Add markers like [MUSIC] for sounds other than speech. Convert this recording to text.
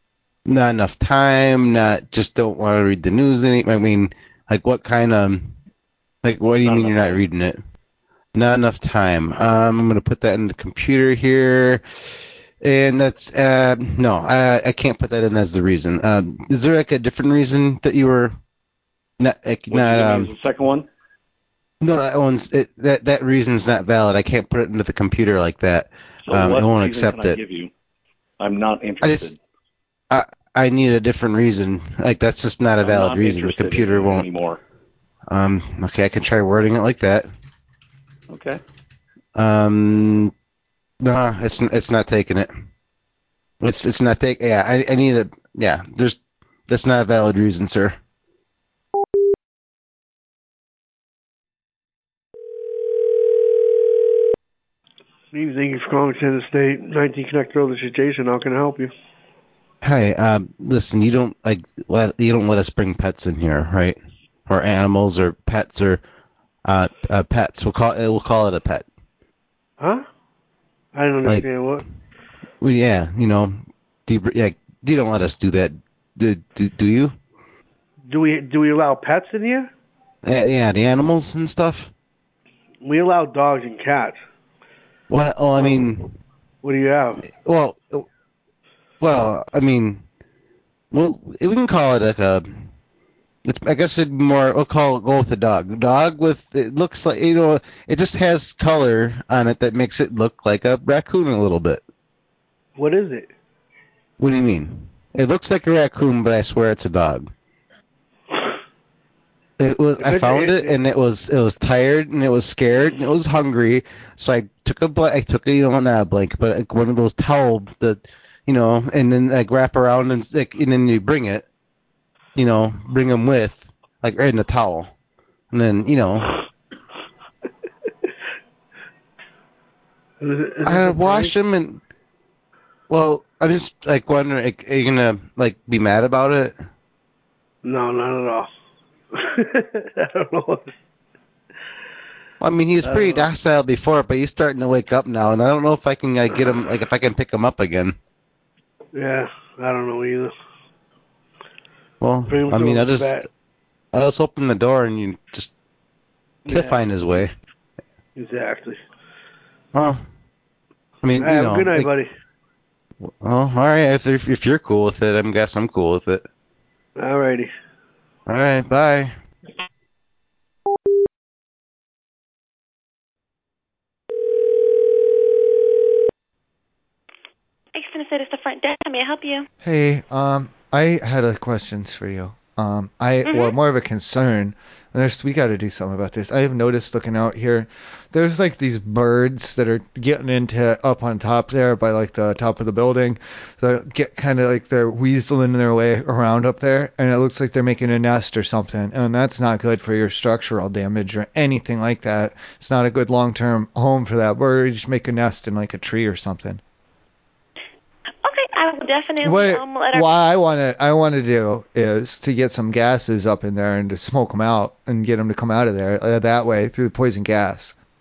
Not enough time. Not just don't want to read the news. Any? I mean, like what kind of? Like what do you mean you're not reading it? Not enough time. Um, I'm gonna put that in the computer here. And that's uh, no, I, I can't put that in as the reason. Um, is there like a different reason that you were not like, What not do you mean um, is the second one? no that one's it, that that reason's not valid. I can't put it into the computer like that. So um, what it won't reason accept can I it. give you? I'm not interested. I just I I need a different reason. Like that's just not a valid not reason. The interested in computer you won't anymore. Um okay, I can try wording it like that. Okay. Um no, it's it's not taking it. It's it's not take yeah, I I need a yeah, there's that's not a valid reason, sir. Steve, thank you for calling Kansas State 19 Connect Road. This is Jason. How can I help you? Hey, um, listen, you don't like let you don't let us bring pets in here, right? Or animals, or pets, or uh, uh pets. We'll call it, we'll call it a pet. Huh? I don't Like- understand what. Well, yeah, you know, do you, br- yeah, you don't let us do that, do do, do you? Do we do we allow pets in here? Yeah, Uh, yeah, the animals and stuff. We allow dogs and cats. Well, oh, I mean, What do you have? well, uh, well, I mean, well, we can call it like a. It's, I guess it'd be more. We'll call it go with a dog. Dog with it looks like you know it just has color on it that makes it look like a raccoon a little bit. What is it? What do you mean? It looks like a raccoon, but I swear it's a dog. It was. I found it, and it was. It was tired, and it was scared, and it was hungry. So I took a bl- I took a, you know not a blanket, but like one of those towel that, you know, and then like wrap around and like, and then you bring it, you know, bring them with like in a towel, and then you know Is it- is I it had a to wash them and. Well, I'm just like wondering, like, are you gonna like be mad about it? No, not at all. [LAUGHS] I don't know. what- I mean, he was pretty Uh, docile before, but he's starting to wake up now, and I don't know if I can like, get him, like, if I can pick him up again. Yeah, I don't know either. Well, Bring him I to mean, I the just, vet. I just open the door, and you just, he'll Yeah. find his way. Exactly. Well, I mean, Have you a know, good night, like, buddy. well, all right, if if if you're cool with it, I guess I'm cool with it. Alrighty. All right, bye. Exton said it's the front desk. May I help you? Hey, um, I had a questions for you. Um, I well, more of a concern. There's, we got to do something about this. I have noticed looking out here, there's like these birds that are getting into up on top there by like the top of the building. That get kind of like they're weaseling their way around up there, and it looks like they're making a nest or something. And that's not good for your structural damage or anything like that. It's not a good long-term home for that bird. You should make a nest in like a tree or something. Okay, I will definitely What, um, let our. what I want to I want to do is to get some gases up in there and to smoke them out and get them to come out of there uh, that way through the poison gas.